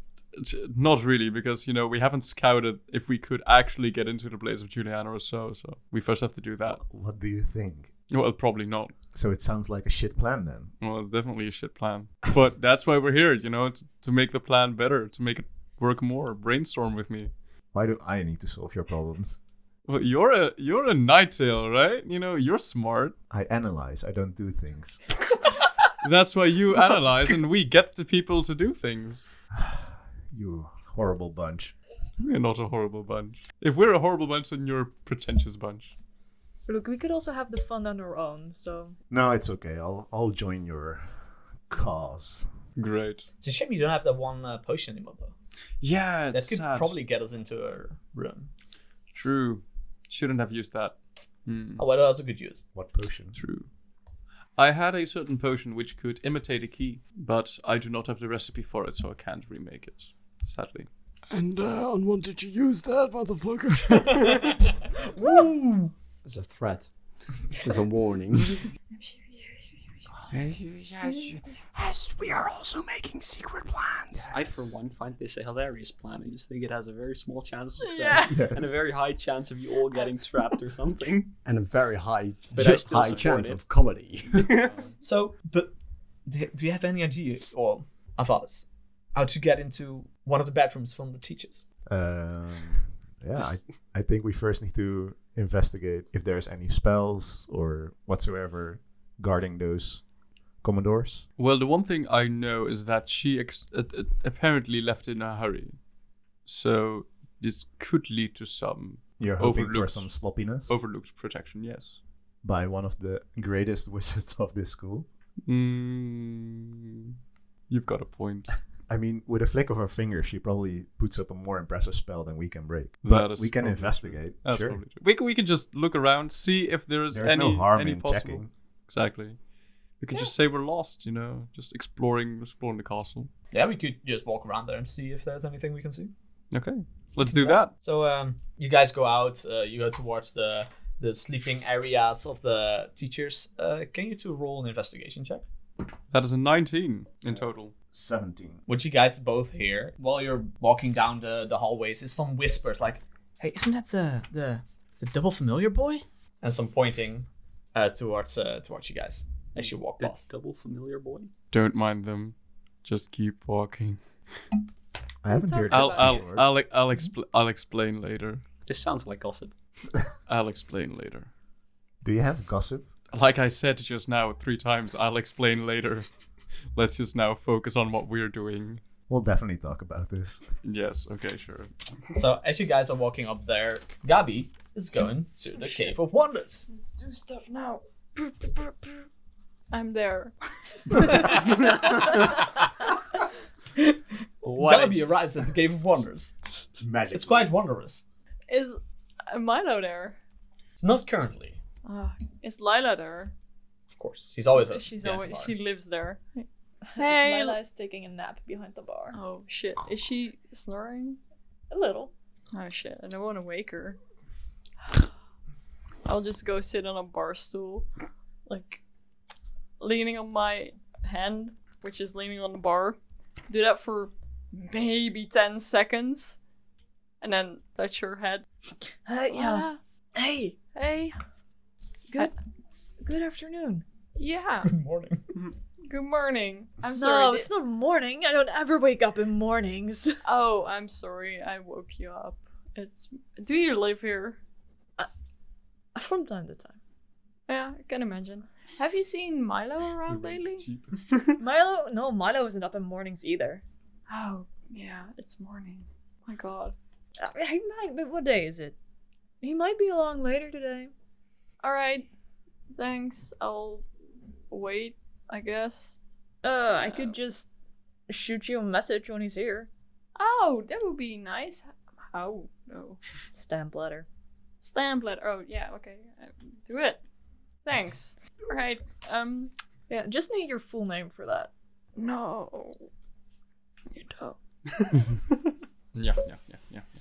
It's, uh, Not really, because you know we haven't scouted if we could actually get into the place of Juliana or so. So we first have to do that. What do you think? Well, probably not. So it sounds like a shit plan then. Well, it's definitely a shit plan. But that's why we're here, you know, to, to make the plan better, to make it work more. Brainstorm with me. Why do I need to solve your problems? Well, you're a you're a night tail, right? You know, you're smart. I analyze, I don't do things. That's why you analyze and we get the people to do things. You horrible bunch. We're not a horrible bunch. If we're a horrible bunch, then you're a pretentious bunch. Look, we could also have the fun on our own, so No, it's okay. I'll I'll join your cause. Great. It's a shame you don't have that one uh, potion anymore, though. Yeah, That it's could sad. probably get us into a room. true. Shouldn't have used that. Hmm. Oh, what else we could use? What potion? True. I had a certain potion which could imitate a key, but I do not have the recipe for it, so I can't remake it. Sadly. And uh, and when did you use that, motherfucker? Woo! It's a threat. It's a warning. As we are also making secret plans. I, for one, find this a hilarious plan. I just think it has a very small chance of success Yeah. and a very high chance of you all getting trapped or something. And a very high, But I still high support chance it. of comedy. So, but do do you have any idea, or of us, how to get into one of the bedrooms from the teachers? Um, yeah, I, I think we first need to investigate if there's any spells or whatsoever guarding those commodores. Well, the one thing I know is that she ex- uh, uh, apparently left in a hurry. So this could lead to some You're hoping for Overlooked. some sloppiness overlooked protection, yes. by one of the greatest wizards of this school. Mm, you've got a point. I mean, with a flick of her finger, she probably puts up a more impressive spell than we can break. That But is we can probably investigate. That's sure. probably true. We can, we can just look around, see if there is There's any, no harm any in possible. checking. Exactly. We could just say we're lost, you know, just exploring exploring the castle. Yeah, we could just walk around there and see if there's anything we can see. Okay, let's do that. So, um, you guys go out. Uh, you go towards the the sleeping areas of the teachers. Uh, can you two roll an investigation check? That is a 19 in total. 17. What you guys both hear while you're walking down the, the hallways is some whispers like, "Hey, isn't that the the the double familiar boy?" And some pointing uh, towards uh, towards you guys. as you walk The past. double familiar boy. Don't mind them. Just keep walking. I haven't Talk heard I'll this I'll before. I'll I'll, expl- I'll explain later. This sounds like gossip. I'll explain later. Do you have gossip? Like I said just now three times, I'll explain later. Let's just now focus on what we're doing. We'll definitely talk about this. Yes, okay, sure. So as you guys are walking up there, Gabi is going to the Cave of Wonders. Let's do stuff now. Brr, brr, brr, brr. I'm there. Gabi arrives at the Cave of Wonders. Magic. It's quite wondrous. Is uh, Milo there? It's not currently, Uh, is Lila there? of course. She's always at She's the always Antibar. she lives there. Hey. Lila is taking a nap behind the bar. Oh shit! Is she snoring? A little. Oh shit! I don't want to wake her. I'll just go sit on a bar stool, like leaning on my hand, which is leaning on the bar. Do that for maybe ten seconds, and then touch her head. Ah, Hey, yeah. Hey, Hey. good. Good afternoon. Yeah. Good morning. Good morning. I'm sorry. No, di- it's not morning. I don't ever wake up in mornings. Oh, I'm sorry. I woke you up. It's. Do you live here? From time to time. Yeah, I can imagine. Have you seen Milo around lately? Milo, no, Milo isn't up in mornings either. Oh, yeah, it's morning. My god. Uh, He might, but what day is it? He might be along later today. Alright. Thanks. I'll wait, I guess. Uh, I could just shoot you a message when he's here. Oh, that would be nice. How? No. Stamp letter. Stamp letter. Oh, yeah, okay. uh, Do it. Thanks. Alright. Um, Yeah, just need your full name for that. no. You don't. Yeah, yeah, yeah, yeah.